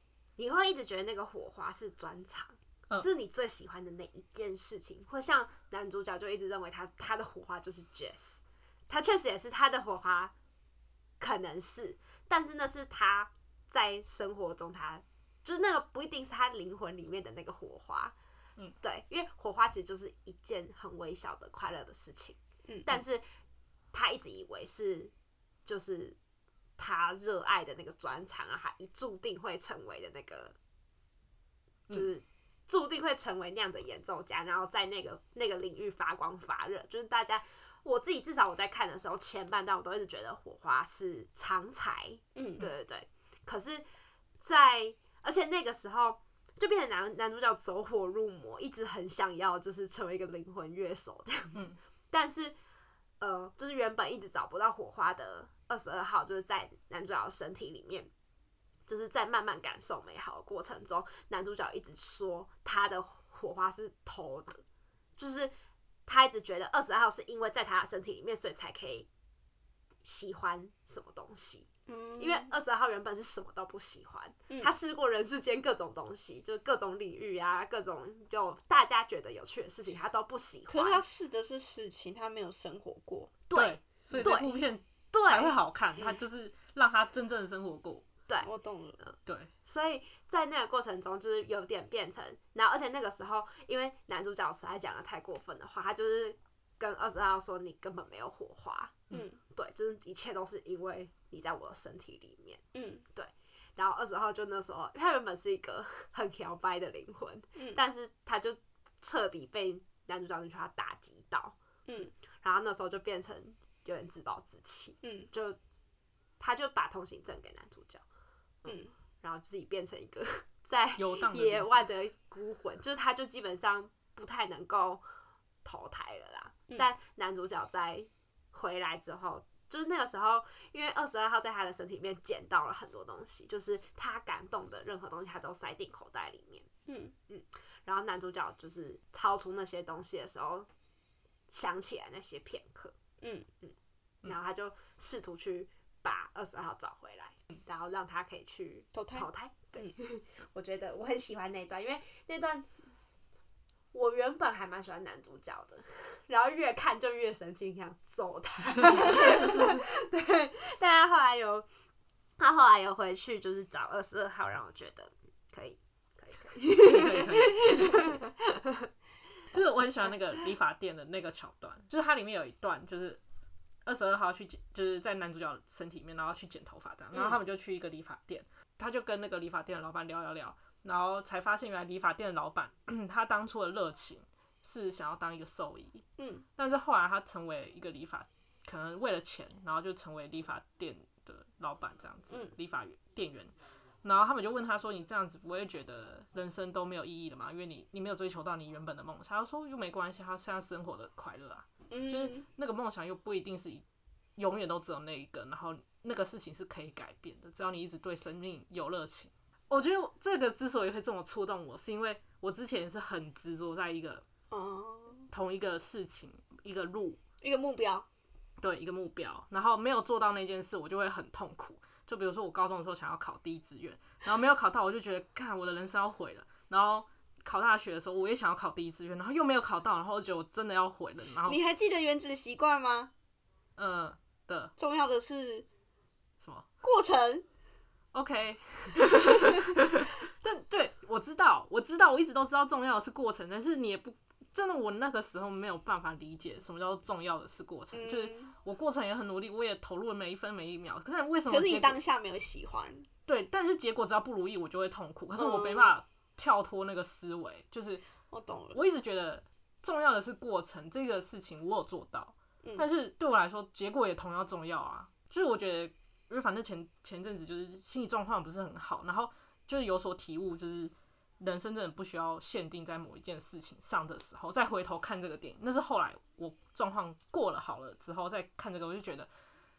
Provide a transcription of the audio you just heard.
你会一直觉得那个火花是专长，嗯是你最喜欢的那一件事情，会像男主角就一直认为他他的火花就是 Jess，他确实也是他的火花，可能是，但是那是他在生活中他就是那个不一定是他灵魂里面的那个火花，嗯，对，因为火花其实就是一件很微小的快乐的事情，嗯但是他一直以为是就是他热爱的那个专长啊，他一注定会成为的那个，就是注定会成为那样的演奏家，然后在那个那个领域发光发热。就是大家，我自己至少我在看的时候，前半段我都一直觉得火花是常才，嗯，对对对。可是在，而且那个时候就变成男男主角走火入魔，一直很想要就是成为一个灵魂乐手这样子。嗯但是，呃，就是原本一直找不到火花的呃二十二号，就是在男主角的身体里面。就是在慢慢感受美好的过程中，男主角一直说他的火花是投的，就是他一直觉得二十二号是因为在他的身体里面，所以才可以喜欢什么东西。嗯因为二十号原本是什么都不喜欢，嗯他试过人世间各种东西，就是各种领域啊，各种有大家觉得有趣的事情，他都不喜可欢是。他试的是事情，他没有生活过。对，所以这对部片才会对好看，它就是让他真正的生活过。对，我懂了，对，所以在那个过程中，就是有点变成，然后而且那个时候，因为男主角实在讲的太过分的话，他就是跟二十号说你根本没有火花，嗯对，就是一切都是因为你在我的身体里面。嗯然后二十号就那时候，他原本是一个很摇摆的灵魂，嗯但是他就彻底被男主角那句话打击到，嗯然后那时候就变成有点自暴自弃，嗯就他就把通行证给男主角，嗯，然后自己变成一个 在游荡的野灵外的孤魂，就是他就基本上不太能够投胎了啦。嗯但男主角在回来之后，就是那个时候，因为二十二号在他的身体里面捡到了很多东西，就是他感动的任何东西，他都塞进口袋里面。嗯然后男主角就是掏出那些东西的时候，想起来那些片刻，嗯嗯然后他就试图去把二十二号找回来，然后让他可以去投胎投胎。对， 我觉得我很喜欢那一段，因为那段我原本还蛮喜欢男主角的， 然后越看就越生气，想揍他。 对，但他后来有，他后来有回去就是找二十二号，让我觉得可以，可以，可以。 可以可以可以。 就是我很喜欢那个理发店的那个桥段，就是它里面有一段就是。二十二号去剪，就是在男主角身体里面，然后去剪头发这样，然后他们就去一个理发店，他就跟那 个理发店的老板聊聊聊，然后才发现原来理发店的老板他当初的热情是想要当一个兽医，嗯，但是后来他成为一个理发，可能为了钱，然后就成为理发店的老板这样子，嗯理发员店员。然后他们就问他说：“你这样子不会觉得人生都没有意义了吗？因为你你没有追求到你原本的梦想。”他说：“又没关系，他现在生活的快乐啊，就是嗯，那个梦想又不一定是一永远都只有那一个，然后那个事情是可以改变的，只要你一直对生命有热情。我觉得这个之所以会这么触动我，是因为我之前是很执着在一个哦，同一个事情、一个路、一个目标，对一个目标，然后没有做到那件事，我就会很痛苦。就比如说我高中的时候想要考第一志愿，然后没有考到，我就觉得看我的人生要毁了。然后考大学的时候，我也想要考第一志愿，然后又没有考到，然后我觉得我真的要毁了。然后你还记得原子习惯吗？呃的重要的是什么？过程， OK，但对我知道，我知道，我一直都知道重要的是过程，但是你也不真的，我那个时候没有办法理解什么叫做重要的是过程，就是嗯，我过程也很努力，我也投入了每一分每一秒，可是为什么可是结你果当下没有喜欢，对，但是结果只要不如意，我就会痛苦，可是我嗯没办法跳脱那个思维，就是我懂了，我一直觉得重要的是过程这个事情，我有做到，嗯但是对我来说，结果也同样重要啊。就是我觉得，因为反正前前阵子就是心理状况不是很好，然后就是有所体悟，就是人生真的不需要限定在某一件事情上的时候，再回头看这个电影，那是后来我状况过了好了之后再看这个，我就觉得，